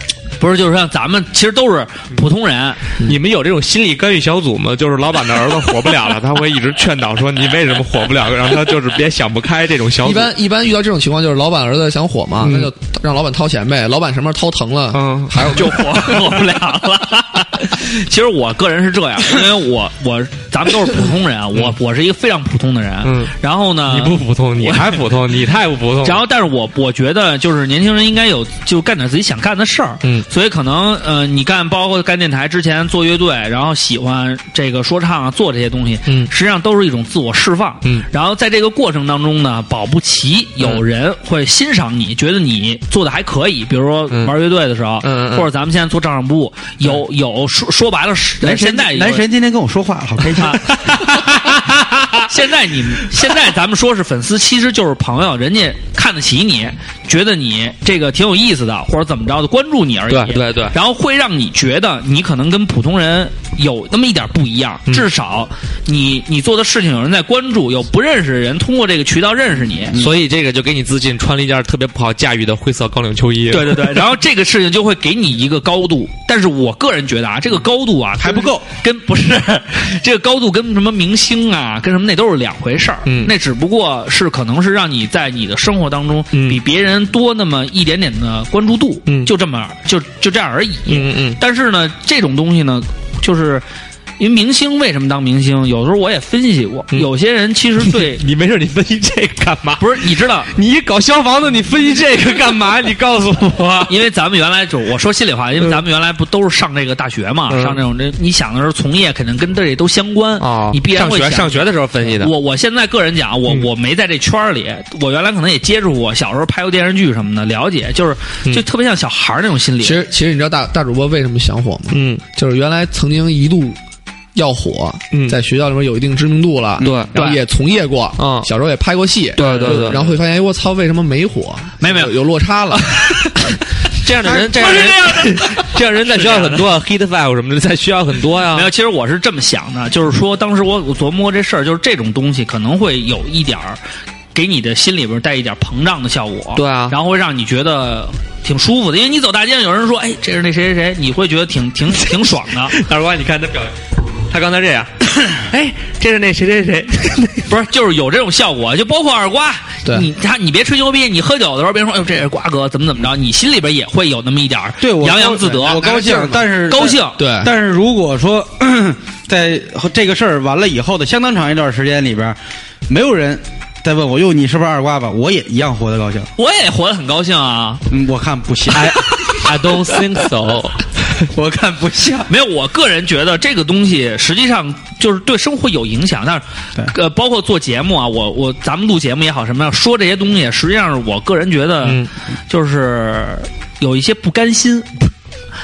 不是，就是像咱们其实都是普通人，你们有这种心理干预小组吗？就是老板的儿子火不 了了，他会一直劝导说你为什么火不了，让他就是别想不开这种小组。一般一般遇到这种情况，就是老板儿子想火嘛，那就让老板掏钱呗。老板什么时候掏疼了，嗯还有 就火火不了了。其实我个人是这样，因为我我咱们都是普通人啊，我我是一个非常普通的人。嗯然后呢，你不普通，你还普通，你太不普通了。然后，但是我我觉得就是年轻人应该有就干点自己想干的事儿，嗯所以可能呃，你干包括干电台之前做乐队，然后喜欢这个说唱啊，做这些东西，嗯实际上都是一种自我释放，嗯然后在这个过程当中呢，保不齐有人会欣赏你，觉得你做的还可以，比如说嗯玩乐队的时候，嗯嗯嗯或者咱们现在做账上部，有有说说白了，是男现在神，男有神今天跟我说话，好开心。啊！ 现在你们现在咱们说是粉丝，其实就是朋友，人家看得起你，觉得你这个挺有意思的，或者怎么着的，关注你而已。对对对然后会让你觉得你可能跟普通人有那么一点不一样，嗯至少你你做的事情有人在关注，有不认识的人通过这个渠道认识你。所以这个就给你自信，穿了一件特别不好驾驭的灰色高领秋衣。对对对，然后这个事情就会给你一个高度，但是我个人觉得啊，这个高度啊还不够，跟不是 这个高度跟什么明星啊，跟什么那都是两回事儿，嗯那只不过是可能是让你在你的生活当中嗯比别人多那么一点点的关注度，嗯就这么就就这样而已，嗯嗯但是呢，这种东西呢，就是。因为明星为什么当明星？有时候我也分析过，嗯有些人其实对 嗯，你没事，你分析这个干嘛？ 不是你知道，你一搞消防的，你分析这个 干嘛？你告诉我。因为咱们原来就我说心里话，因为咱们原来不都是上这个大学嘛，嗯上这种这你想的是从业，肯定跟这都相关哦，你必然上会学想上学的时候分析的。我我现在个人讲，我、嗯我没在这圈儿里，我原来可能也接触过，小时候拍过电视剧什么的，了解就是嗯就特别像小孩儿那种心理。其实其实你知道大大主播为什么想火吗？嗯就是原来曾经一度要火，嗯在学校里面有一定知名度了，对然后也从业过，嗯小时候也拍过戏，对对对然后会发现，哎，我操，为什么没火？没没有有落差了，这样 的人，这样的人，这样的人在学校 很多，hit five 什么的，在学校很多呀没。有，其实我是这么想的，就是说，当时我我琢磨这事儿，就是这种东西可能会有一点儿，给你的心里边带一点膨胀的效果。对啊然后会让你觉得挺舒服的，因为你走大街上有人说，哎，这是那谁谁谁，你会觉得挺挺挺爽 的。大叔，你看他表情，他刚才这 样，哎，这是那谁谁谁，不是，就是有这种效果，就包括二瓜，对你他你别吹牛逼，你喝酒的时候别说，哎呦，这是瓜哥怎么怎么着，你心里边也会有那么一点儿对我洋洋自得，我高兴，但是高兴。对，但是如果说在这个事儿完了以后的相当长一段时间里边儿，没有人再问我哟，你是不是二瓜吧？我也一样活得高兴。我也活得很高兴啊，嗯，我看不像，哎 I don't think so。我看不像。 没有，我个人觉得这个东西实际上就是对生活有影响，但是呃，包括做节目啊，我我咱们录节目也好，什么呀，说这些东西，实际上是我个人觉得嗯就是有一些不甘心。